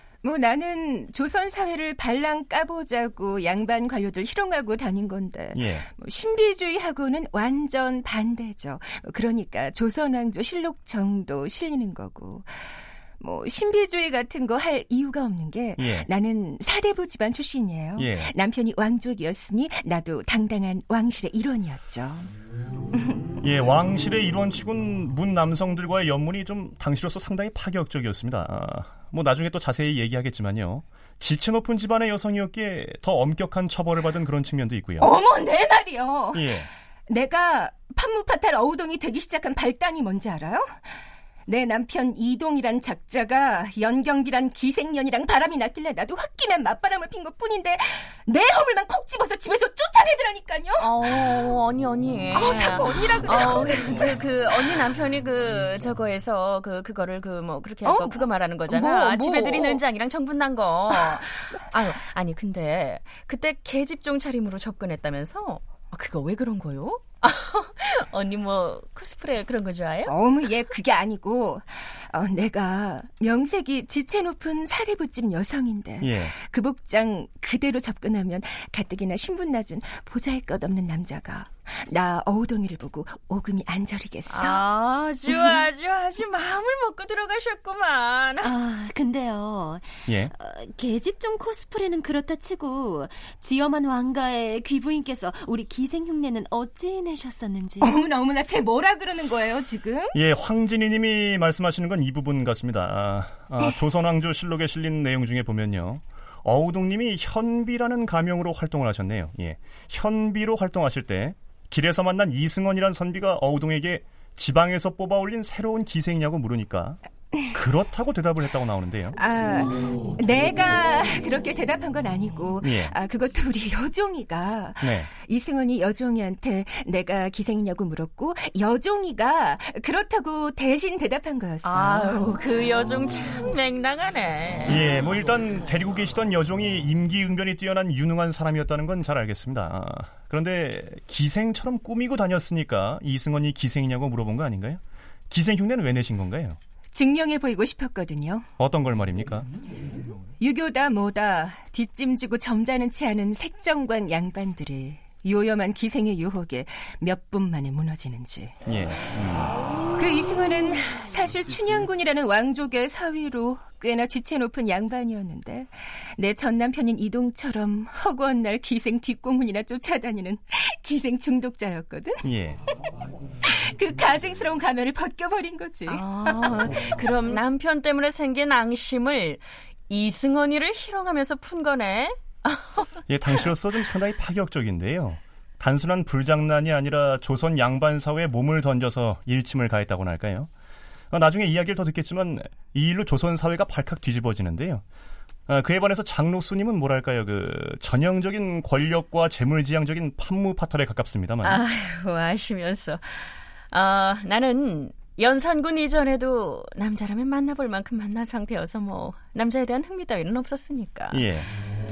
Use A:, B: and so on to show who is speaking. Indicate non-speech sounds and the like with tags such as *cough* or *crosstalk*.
A: 뭐 나는 조선 사회를 발랑 까보자고 양반 관료들 희롱하고 다닌 건데
B: 예.
A: 뭐 신비주의하고는 완전 반대죠. 그러니까 조선 왕조 실록 정도 실리는 거고 뭐 신비주의 같은 거 할 이유가 없는 게
B: 예.
A: 나는 사대부 집안 출신이에요.
B: 예.
A: 남편이 왕족이었으니 나도 당당한 왕실의 일원이었죠. *laughs*
B: 예, 왕실의 일원치곤 문 남성들과의 연문이 좀 당시로서 상당히 파격적이었습니다. 아, 뭐 나중에 또 자세히 얘기하겠지만요. 지체 높은 집안의 여성이었기에 더 엄격한 처벌을 받은 그런 측면도 있고요.
A: 어머 내 말이요.
B: 예.
A: 내가 판무파탈 어우동이 되기 시작한 발단이 뭔지 알아요? 내 남편 이동이란 작자가 연경비란 기생년이랑 바람이 났길래 나도 홧김에 맞바람을 핀 것 뿐인데 내 허물만 콕 집어서 집에서 쫓아내더라니까요.
C: 어, 언니, 언니.
A: 어, 자꾸 언니라 그래.
C: 어, 그, 그, 그, 언니 남편이 그, 저거에서, 그, 그거를 그, 뭐, 그렇게 한
A: 어?
C: 거, 그거 말하는 거잖아.
A: 뭐, 뭐.
C: 집에 들인 은장이랑 정분 난 거. 아유, 아니, 근데, 그때 개집종 차림으로 접근했다면서? 아, 그거 왜 그런 거요? 언니 뭐, 코스프레 그런 거 좋아해요?
A: 어머 얘 그게 아니고 어, 내가 명색이 지체 높은 사대부집 여성인데
B: 예.
A: 그 복장 그대로 접근하면 가뜩이나 신분 낮은 보잘것없는 남자가 나 어우동이를 보고 오금이 안 저리겠어.
C: 아, 좋아, 좋아. 아주 마음을 먹고 들어가셨구만.
D: 아, 근데요.
B: 예.
D: 어, 계집종 코스프레는 그렇다 치고 지엄한 왕가의 귀부인께서 우리 기생 흉내는 어찌 내셨었는지.
A: 어머나 어머나 쟤 뭐라 그러는 거예요 지금?
B: 예, 황진희 님이 말씀하시는 건 이 부분 같습니다. 아, 아, 조선왕조 실록에 실린 내용 중에 보면요. 어우동 님이 현비라는 가명으로 활동을 하셨네요. 예. 현비로 활동하실 때 길에서 만난 이승원이란 선비가 어우동에게 지방에서 뽑아 올린 새로운 기생이냐고 물으니까 그렇다고 대답을 했다고 나오는데요.
A: 아, 내가 그렇게 대답한 건 아니고,
B: 예.
A: 아, 그것도 우리 여종이가,
B: 네.
A: 이승원이 여종이한테 내가 기생이냐고 물었고, 여종이가 그렇다고 대신 대답한 거였어.
C: 아유, 그 여종 참 맹랑하네.
B: 예, 뭐 일단 데리고 계시던 여종이 임기응변이 뛰어난 유능한 사람이었다는 건 잘 알겠습니다. 아, 그런데 기생처럼 꾸미고 다녔으니까 이승원이 기생이냐고 물어본 거 아닌가요? 기생 흉내는 왜 내신 건가요?
A: 증명해 보이고 싶었거든요.
B: 어떤 걸 말입니까?
A: 유교다 뭐다 뒷짐지고 점잖은 채 하는 색정관 양반들이 요염한 기생의 유혹에 몇 분 만에 무너지는지.
B: 예.
A: 그 이승원은 사실 춘향군이라는 왕족의 사위로 꽤나 지체 높은 양반이었는데 내 전 남편인 이동처럼 허구한 날 기생 뒷공문이나 쫓아다니는 기생 중독자였거든.
B: 예.
A: 그 가증스러운 가면을 벗겨버린 거지.
C: 아, 그럼 남편 때문에 생긴 앙심을 이승원이를 희롱하면서 푼 거네? *laughs*
B: 예, 당시로서 좀 상당히 파격적인데요. 단순한 불장난이 아니라 조선 양반 사회에 몸을 던져서 일침을 가했다고나 할까요? 어, 나중에 이야기를 더 듣겠지만 이 일로 조선 사회가 발칵 뒤집어지는데요. 아, 그에 반해서 장록수님은 뭐랄까요, 그 전형적인 권력과 재물지향적인 판무 파탈에 가깝습니다만.
C: 아유, 아시면서. 아, 나는 연산군 이전에도 남자라면 만나볼 만큼 만난 상태여서 뭐 남자에 대한 흥미 따위는 없었으니까.
B: 예.